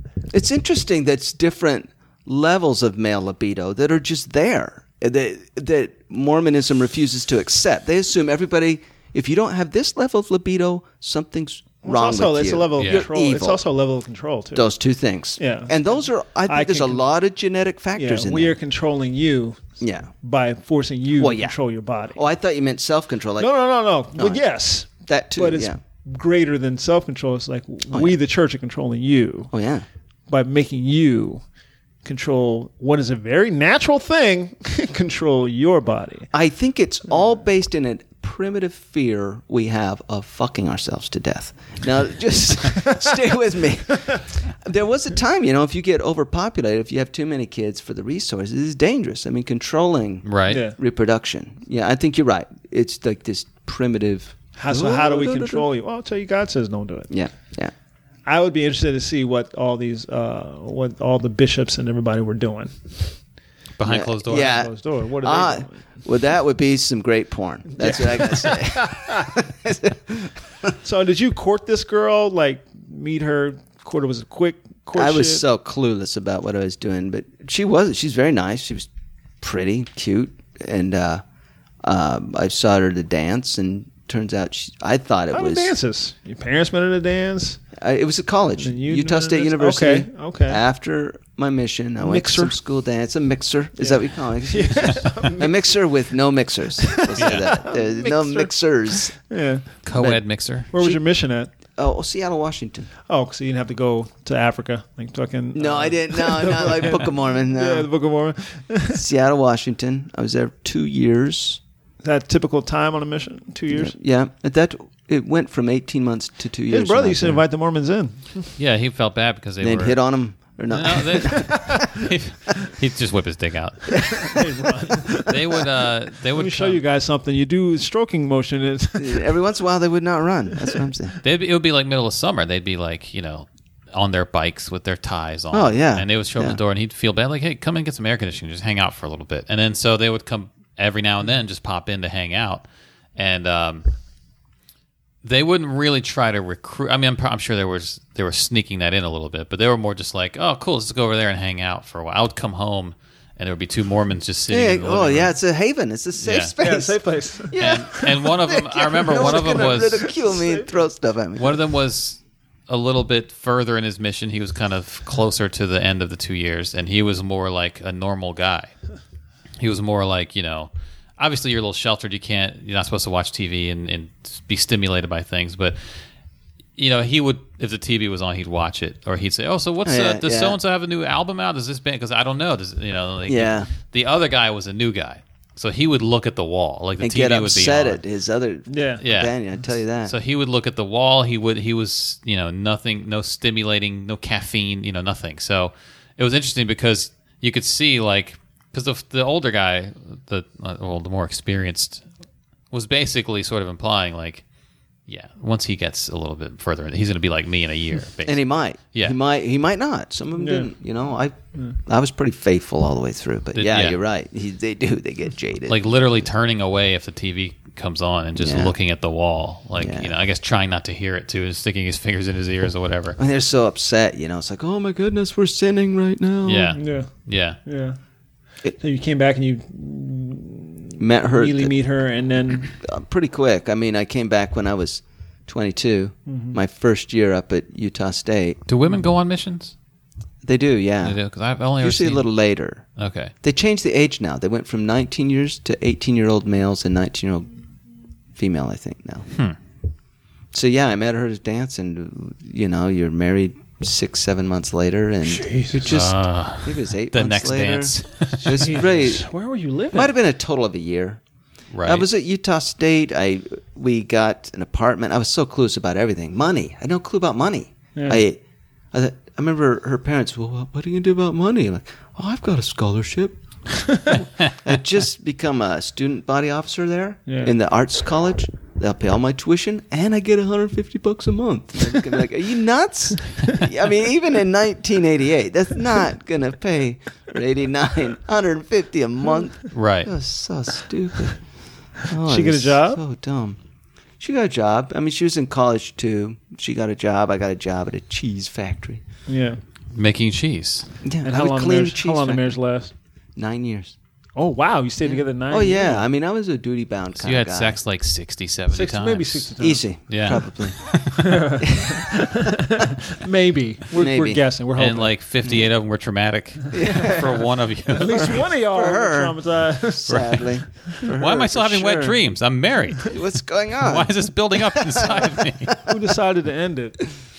It's interesting that's different levels of male libido that are just there eh, that that Mormonism refuses to accept. They assume everybody if you don't have this level of libido, something's it's wrong also with it's you. a level of Yeah. control. It's evil. also a level of control too. Those two things. Yeah. And those are I think I there's a can- lot of genetic factors yeah, in we there. are controlling you yeah. by forcing you Well, to yeah. control your body. Oh, I thought you meant self control. Like no, no, no, no. Well, No. yes, that too. but it's yeah. greater than self-control. It's like we, the church, are controlling you Oh yeah. by making you control what is a very natural thing. control your body. I think it's Mm. all based in a primitive fear we have of fucking ourselves to death. Now, just stay with me. There was a time, you know, if you get overpopulated, if you have too many kids for the resources, it's dangerous. I mean, controlling Right. Yeah. reproduction. Yeah, I think you're right. It's like this primitive. How, so how do we control you? Well, I'll tell you, God says don't do it. Yeah, yeah. I would be interested to see what all these, uh, what all the bishops and everybody were doing. Behind closed doors. Yeah. Closed door. What are Ah, they doing? well, that would be some great porn. That's what I gotta say. So did you court this girl? Like meet her? Court was a quick. Court I was shit? so clueless about what I was doing, but she was. She's very nice. She was pretty, cute, and uh, um I saw her to dance, and turns out she, I thought it How was. the dances? Your parents met at a dance. I, it was a college, And you Utah did State this? University. Okay, okay. After my mission, I went to Mixer. some school dance. A mixer is that what you call it? a mixer with no mixers. Let's say that. There's No mixers. Yeah. Co-ed mixer. Where was your mission at? Oh, Seattle, Washington. Oh, so you didn't have to go to Africa, like fucking. No, uh, I didn't. No, not like Book of Mormon. No. Yeah, the Book of Mormon. Seattle, Washington. I was there two years. that typical time on a mission, two years. Yeah, at that it went from eighteen months to two years. His brother when I used to was invite the Mormons in. Yeah, he felt bad because they there. They'd were hit on him or not? No, they, he- he'd just whip his dick out. they would. Uh, they would Let me show come- you guys something. You do stroking motion. Is Every once in a while, they would not run. That's what I'm saying. They'd be, it would be like middle of summer. They'd be like, you know, on their bikes with their ties on. Oh, yeah. And they would show up Yeah. the door and he'd feel bad, like, hey, come and get some air conditioning, just hang out for a little bit. And then so they would come every now and then, just pop in to hang out. And um, they wouldn't really try to recruit. I mean, I'm, pro- I'm sure there was they were sneaking that in a little bit, but they were more just like, oh, cool, let's go over there and hang out for a while. I would come home and there would be two Mormons just sitting. Yeah, in the oh living yeah, room. it's a haven. It's a safe Yeah. space. place. And, and one of them, I remember No one one's of them gonna was ridicule me and throw stuff at me. One of them was a little bit further in his mission. He was kind of closer to the end of the two years, and he was more like a normal guy. He was more like, you know, obviously you're a little sheltered. You can't, you're not supposed to watch TV and, and be stimulated by things, but. You know, he would if the TV was on, he'd watch it, or he'd say, "Oh, so what's Yeah, uh, does yeah. so and so have a new album out? Does this band? Because I don't know. Does you know? Like, Yeah. The other guy was a new guy, so he would look at the wall, like the And TV get would be upset on. at his other Yeah. Yeah. companion. I tell you that. So he would look at the wall. He would. He was. You know, nothing. No stimulating. No caffeine. You know, nothing. So it was interesting because you could see like because the the older guy, the uh, well, the more experienced, was basically sort of implying like, yeah, once he gets a little bit further, in, he's going to be like me in a year. and Basically. he might. Yeah. He might. He might not. Some of them didn't. You know, I. I was pretty faithful all the way through. But Did- yeah, yeah. you're right. He, they do. They get jaded. like literally turning away if the TV comes on and just Yeah. looking at the wall. Like Yeah. you know, I guess trying not to hear it too, and sticking his fingers in his ears or whatever. and they're so upset. You know, it's like, oh my goodness, we're sinning right now. Yeah. Yeah. Yeah. Yeah. It- so you came back and you Met her Really th- meet her, and then uh, pretty quick. I mean, I came back when I was 22, my first year up at Utah State. Do women go on missions? They do, yeah. They do because I've only ever Usually a seen- little later. Okay, They changed the age now. They went from 19 years to 18 year old males and 19 year old female, I think, now. Hmm. So, yeah, I met her at dance, and, you know, you're married six, seven months later, and you just, I think it was eight Uh, the months next later. dance. It was really, where were you living? might have been a total of a year. right. I was at Utah State. I we got an apartment. I was so clueless about everything. Money. I had no clue about money. Yeah. I I, th- I remember her parents. Well, what are you gonna do about money? I'm like, oh, I've got a scholarship. I'd just become a student body officer there Yeah. in the arts college. They'll pay all my tuition, and I get 150 bucks a month. I'm gonna be like, are you nuts? I mean, even in 1988, that's not gonna pay. Or 89, 150 a month. right. That was so stupid. Oh, She it get a was job? So dumb. She got a job. I mean, she was in college too. She got a job. I got a job at a cheese factory. yeah. Making cheese. Yeah, And I how would long, the clean marriage, cheese how long the factory. marriage last? Nine years. Oh wow, you stayed together nine. oh yeah, years. I mean, I was a duty bound kind So you had of guy. sex like 60, 70 six, times. maybe six times. Easy, Yeah. probably. Maybe we're, we're Maybe. guessing. We're hoping. And like 58 of them were traumatic for one of you. at least one of y'all for were her. traumatized. Sadly. For Why am her, I still for having sure. wet dreams? I'm married. What's going on? Why is this building up inside me? Who decided to end it?